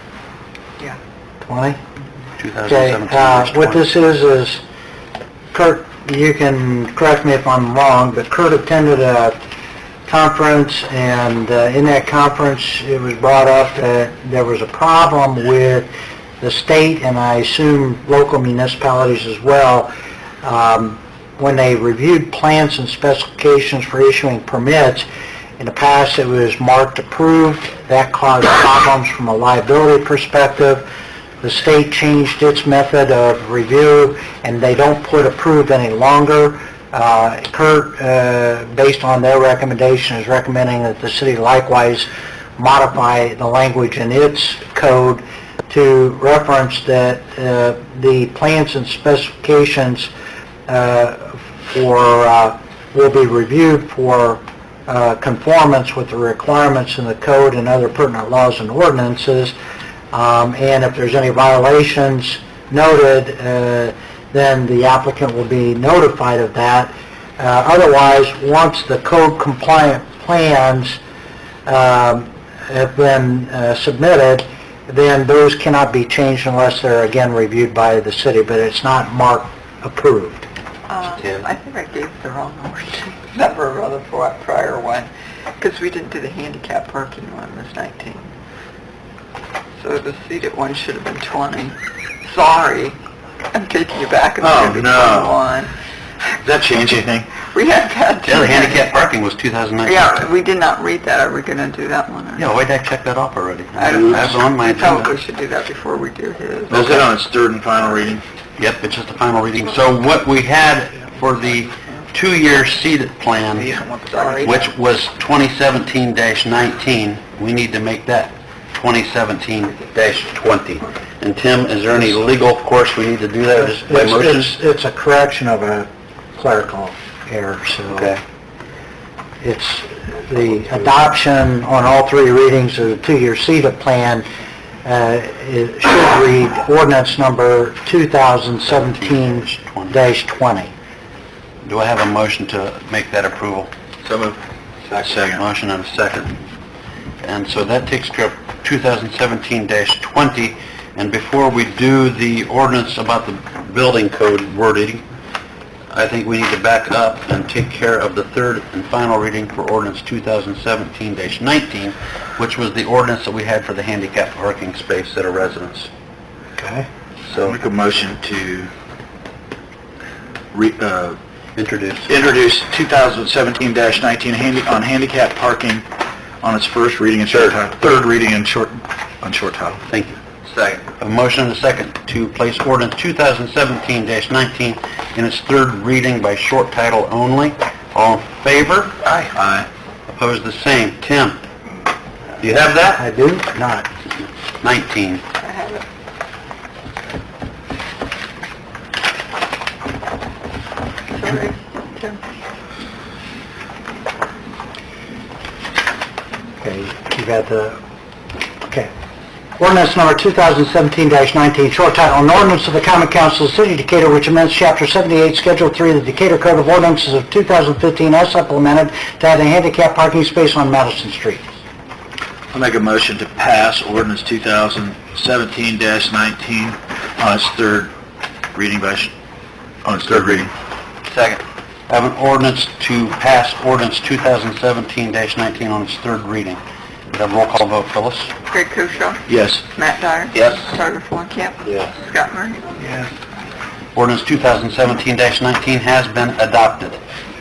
Yeah. 20? 2017 Okay, uh, verse What 20. this is, is Kurt, you can correct me if I'm wrong, but Kurt attended a conference, and uh, in that conference, it was brought up that there was a problem with the state, and I assume local municipalities as well, um, when they reviewed plans and specifications for issuing permits, in the past, it was marked approved. That caused problems from a liability perspective. The state changed its method of review, and they don't put approved any longer. Uh, Kurt, uh, based on their recommendation, is recommending that the city likewise modify the language in its code to reference that uh, the plans and specifications uh, for, uh, will be reviewed for uh, conformance with the requirements in the code and other pertinent laws and ordinances. Um, And if there's any violations noted, uh, then the applicant will be notified of that. Uh, Otherwise, once the code compliant plans um, have been uh, submitted, then those cannot be changed unless they're again reviewed by the city, but it's not marked approved. Tim? Um, I think I gave the wrong number, number rather for our prior one, because we didn't do the handicap parking one, it was 19. So the seated one should have been 20. Sorry, I'm taking you back. It's Oh, gonna be no. 21. Does that change anything? We haven't had... Yeah, the handicap parking was 2019. Yeah, we did not read that. Are we going to do that one? or- Yeah, why did I check that off already? I don't know. That's on my I thought we agenda. should do that before we do his. Is it on its third and final reading. Yep, it's just a final reading. So what we had for the two-year seated plan, Sorry. which was 2017-19, we need to make that 2017-20. And Tim, is there any legal course we need to do that, or just by It's- motion? It's, it's a correction of a clerical error, so Okay. it's the adoption on all three readings of the two-year CETA plan, uh, it should read ordinance number 2017-20. Do I have a motion to make that approval? So moved. Second. Motion and a second. And so that takes care of 2017-20. And before we do the ordinance about the building code wording, I think we need to back up and take care of the third and final reading for ordinance 2017-19, which was the ordinance that we had for the handicap parking space at a residence. Okay. So Make a motion to re, uh, introduce. introduce 2017-19 handi- on handicap parking on its first reading and short title, third reading and short, on short title. Thank you. Second. A motion and a second to place ordinance 2017-19 in its third reading by short title only. All in favor? Aye. Opposed, the same. Tim? Do you have that? I do not. 19. I have it. Sorry, Tim. Okay, you've got the, okay. Ordinance number 2017-19, short title, an ordinance of the common council of the city of Decatur which amends chapter 78, schedule 3 of the Decatur Code of Ordinances of 2015 as supplemented to add a handicap parking space on Madison Street. I'll make a motion to pass ordinance 2017-19 on its third reading by, sh- on its third reading. Second. I have an ordinance to pass ordinance 2017-19 on its third reading. We have roll call vote, Phyllis? Craig Koshaw. Yes. Matt Dyer. Yes. Tyler Fulenkamp. Yes. Scott Murray. Ordinance 2017-19 has been adopted.